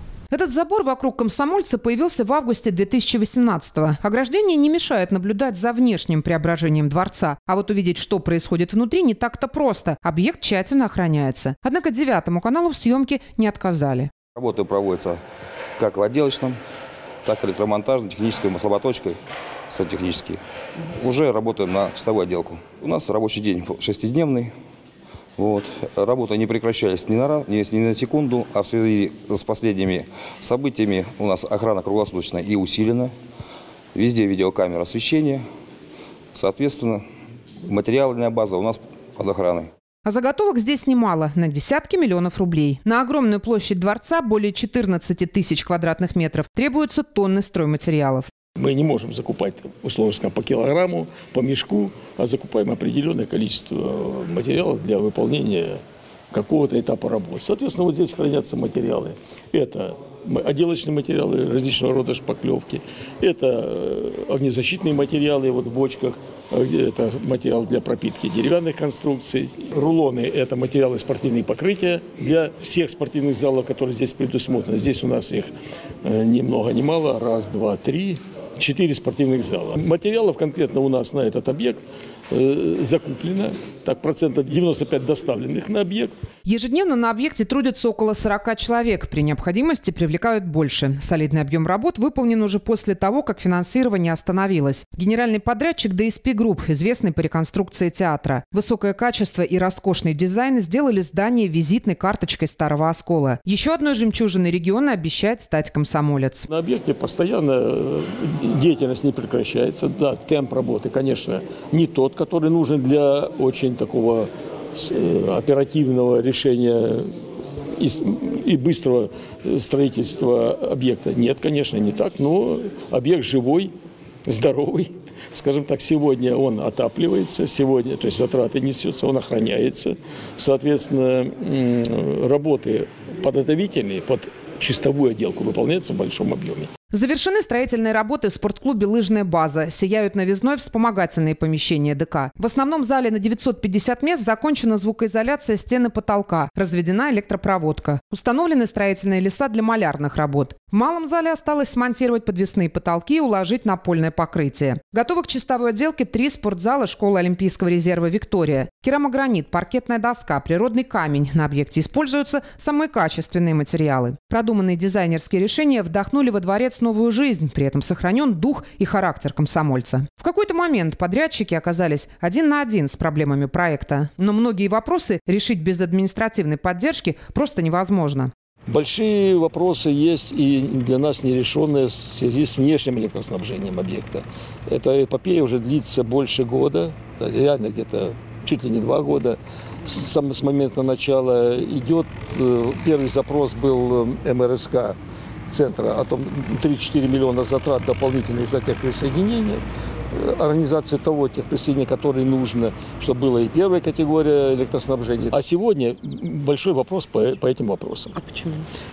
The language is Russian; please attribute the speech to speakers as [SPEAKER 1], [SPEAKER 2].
[SPEAKER 1] Этот забор вокруг комсомольца появился в августе 2018-го. Ограждение не мешает наблюдать за внешним преображением дворца. А вот увидеть, что происходит внутри, не так-то просто. Объект тщательно охраняется. Однако девятому каналу в съемке не отказали.
[SPEAKER 2] Работы проводятся как в отделочном, так и электромонтажной, технической маслоботочкой, сантехнической. Уже работаем на чистовую отделку. У нас рабочий день шестидневный. Вот. Работы не прекращались ни на, ни, ни на секунду, а в связи с последними событиями у нас охрана круглосуточная и усилена. Везде видеокамера освещения. Соответственно, материальная база у нас под охраной.
[SPEAKER 1] А заготовок здесь немало, на десятки миллионов рублей. На огромную площадь дворца, более 14 тысяч квадратных метров, требуются тонны стройматериалов.
[SPEAKER 3] Мы не можем закупать, условно скажем, по килограмму, по мешку, а закупаем определенное количество материалов для выполнения какого-то этапа работы. Соответственно, вот здесь хранятся материалы. Это отделочные материалы различного рода шпаклевки, это э, огнезащитные материалы вот в бочках, э, это материал для пропитки деревянных конструкций. Рулоны – это материалы спортивные покрытия для всех спортивных залов, которые здесь предусмотрены. Здесь у нас их э, ни много ни мало, раз, два, три, четыре спортивных зала. Материалов конкретно у нас на этот объект э, закуплено, так процентов 95 доставленных на объект.
[SPEAKER 1] Ежедневно на объекте трудятся около 40 человек. При необходимости привлекают больше. Солидный объем работ выполнен уже после того, как финансирование остановилось. Генеральный подрядчик DSP Group, известный по реконструкции театра. Высокое качество и роскошный дизайн сделали здание визитной карточкой Старого Оскола. Еще одной жемчужиной региона обещает стать комсомолец.
[SPEAKER 3] На объекте постоянно э, деятельность не прекращается. Да, темп работы, конечно, не тот, который нужен для очень такого оперативного решения и, быстрого строительства объекта. Нет, конечно, не так, но объект живой, здоровый. Скажем так, сегодня он отапливается, сегодня, то есть затраты несется, он охраняется. Соответственно, работы подготовительные под чистовую отделку выполняются в большом объеме.
[SPEAKER 1] Завершены строительные работы в спортклубе «Лыжная база». Сияют новизной вспомогательные помещения ДК. В основном зале на 950 мест закончена звукоизоляция стены потолка, разведена электропроводка. Установлены строительные леса для малярных работ. В малом зале осталось смонтировать подвесные потолки и уложить напольное покрытие. Готовы к чистовой отделке три спортзала школы Олимпийского резерва «Виктория». Керамогранит, паркетная доска, природный камень. На объекте используются самые качественные материалы. Продуманные дизайнерские решения вдохнули во дворец новую жизнь, при этом сохранен дух и характер комсомольца. В какой-то момент подрядчики оказались один на один с проблемами проекта, но многие вопросы решить без административной поддержки просто невозможно.
[SPEAKER 3] Большие вопросы есть и для нас нерешенные в связи с внешним электроснабжением объекта. Эта эпопея уже длится больше года, реально где-то чуть ли не два года. С, с момента начала идет, э, первый запрос был э, МРСК центра о том 3-4 миллиона затрат дополнительных за техприсоединение, э, организацию того техприсоединения, которое нужно, чтобы была и первая категория электроснабжения. А сегодня большой вопрос по, по этим вопросам.
[SPEAKER 1] А почему?